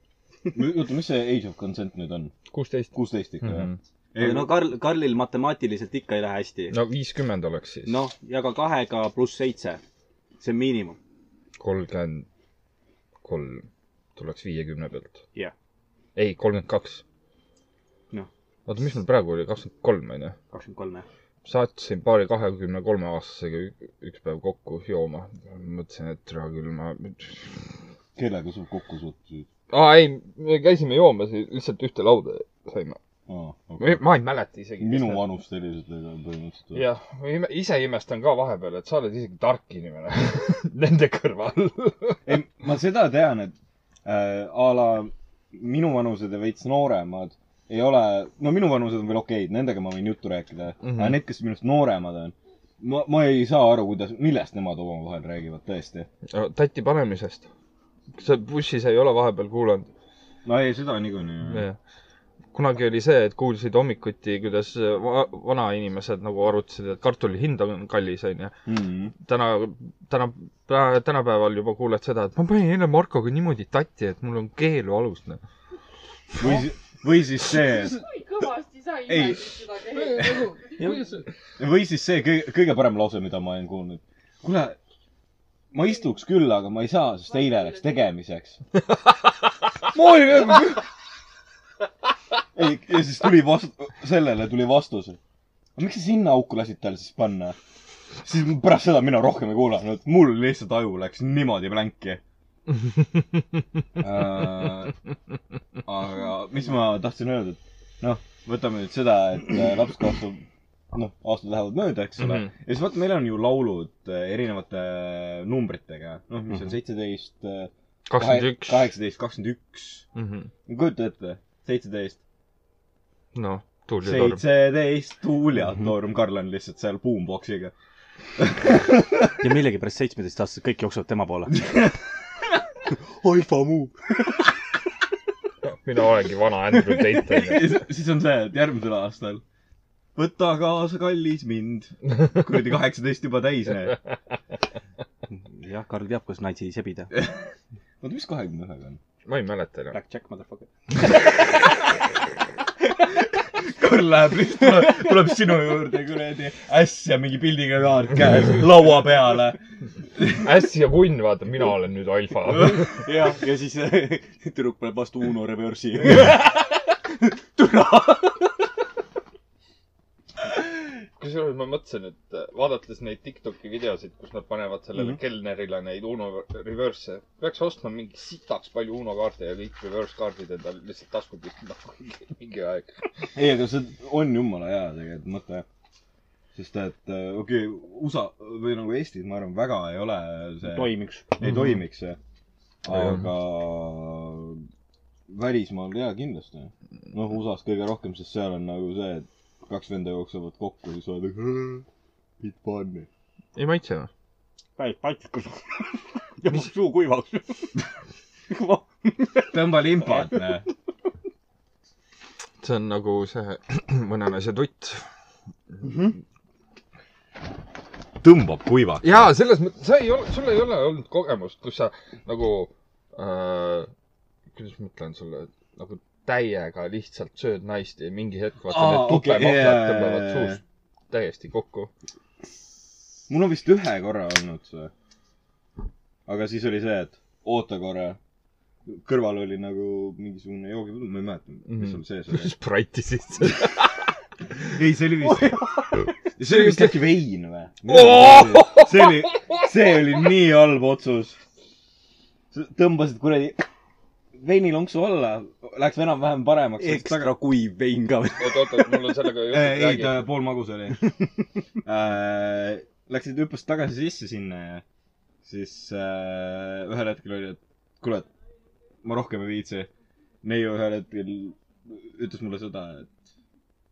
oota , mis see age of consent nüüd on ? kuusteist . kuusteist ikka jah ? no Karl , Karlil matemaatiliselt ikka ei lähe hästi . no viiskümmend oleks siis . noh , jaga kahega pluss seitse . see on miinimum . kolmkümmend kolm tuleks viiekümne pealt . Jah. ei , kolmkümmend kaks . Noh. oota , mis mul praegu oli , kakskümmend kolm onju ? kakskümmend kolm , jah . sattusin paari kahekümne kolme aastasega ü- üks päev kokku jooma . mõtlesin , et hea küll , ma . kellega sa kokku suhtusid ? aa ei , me käisime joomas , lihtsalt ühte lauda saime . ma ei mäleta isegi . minu vanust helised põhimõtteliselt . jah , ma ime- ise imestan ka vahepeal , et sa oled isegi tark inimene nende kõrval . ei , ma seda tean , et äh, a la minuvanused ja veits nooremad ei ole , no minuvanused on veel okeid , nendega ma võin juttu rääkida mm , Mhm. -hmm. aga need , kes minust nooremad on , ma , ma ei saa aru , kuidas , millest nemad omavahel räägivad tõesti . tatti panemisest . sa bussis ei ole vahepeal kuulanud ? no ei , seda niikuinii . jah . kunagi oli see , et kuulsid hommikuti , kuidas äh, va- vanainimesed nagu arutasid , et kartuli hind on kallis , onju . Mhm. täna , täna , tänapäeval juba kuuled seda , et ma panin eile Markoga niimoodi tatti , et mul on noh. keelualus . või si- , või siis see , kõvasti sai Ei. imesid seda keegi . või siis see kõige , kõige parem lause , mida ma olen kuulnud . kuule , ma istuks küll , aga ma ei saa , sest eile läks tegemiseks . ma olin nagu . ei , ja siis tuli vastu , sellele tuli vastus . aga miks sa sinna auku lasid tal siis panna ? siis pärast seda mina rohkem ei kuulanud , mul lihtsalt aju läks niimoodi plänki . aga mis ma tahtsin öelda , et noh , võtame nüüd seda , et äh, laps kasvab , noh , aastad lähevad mööda , eks Mhm. ole . ja siis vaata , meil on ju laulud äh, erinevate numbritega , noh , mis on seitseteist , Mhm. kakskümmend üks . Mhm. kaheksateist , kakskümmend üks . kujuta ette , seitseteist , noh , tuul ja torm . seitseteist , tuul ja torm , Karl on lihtsalt seal boomboxiga . ja millegipärast seitsmeteistaastased kõik jooksevad tema poole . Alfa muu . mina olengi vana Andrew Tate onju . siis on see , et järgmisel aastal võta kaasa , kallis mind . kuradi kaheksateist juba täis , eh. näed . jah , Karl teab , kus natsi sebida . oota , mis kahekümne ühega on ? ma ei mäleta enam . Black Jack , motherfucker . Karl läheb lihtsalt , tuleb sinu juurde kuradi äsja mingi pildiga kaart käes laua peale . äsja kunn , vaata , mina olen nüüd alfa . jah , ja siis tüdruk paneb vastu Uno reverse'i . türa . kusjuures ma mõtlesin , et äh, vaadates neid Tiktoki videosid , kus nad panevad sellele mm Mhm. -hmm. kelnerile neid Uno reverse'e , peaks ostma mingi sitaks palju Uno kaarte ja kõik reverse kaardid endale lihtsalt taskupist nagu mingi aeg . ei , aga see on jumala hea tegelikult mõte . sest et äh, okei okay, , USA või nagu Eestis , ma arvan , väga ei ole see . toimiks . ei Mhm. toimiks see . Jah. aga välismaal jaa , kindlasti . noh , USA-s kõige rohkem , sest seal on nagu see , et kaks venda jooksevad kokku ja siis oled nagu bit fun'i . ei maitse või ? päris patikas . ja mul suu kuivaks . tõmba limpad , näe . see on nagu see mõne naise tutt . tõmbab kuivaks . jaa , selles mõttes , sa ei ole , sul ei ole olnud kogemust , kus sa nagu äh, , kuidas ma ütlen sulle , nagu täiega lihtsalt sööd naist ja mingi hetk vaata Aa, need okei, tupemahlad jaa, jaa, okay, tõmbavad jaa, jaa. suust täiesti kokku . mul on vist ühe korra olnud see . aga siis oli see , et oota korra . kõrval oli nagu mingisugune joogipudel , ma ei mäleta , mis seal sees oli . Sprite'i sisse . Mhm. ei , see oli vist , see oli vist äkki vein või ? Oh! see oli , see oli nii halb otsus . tõmbasid kuradi veinilonksu alla , läks enam-vähem paremaks . ekstra kuiv vein ka veel . oot , oot , oot , mul on sellega juhtub ei , räägi . ta poolmagus oli äh, . Läksid , hüppasid tagasi sisse sinna ja siis äh, ühel hetkel oli , et kuule , ma rohkem ei viitsi . neiu ühel hetkel ütles mulle seda , et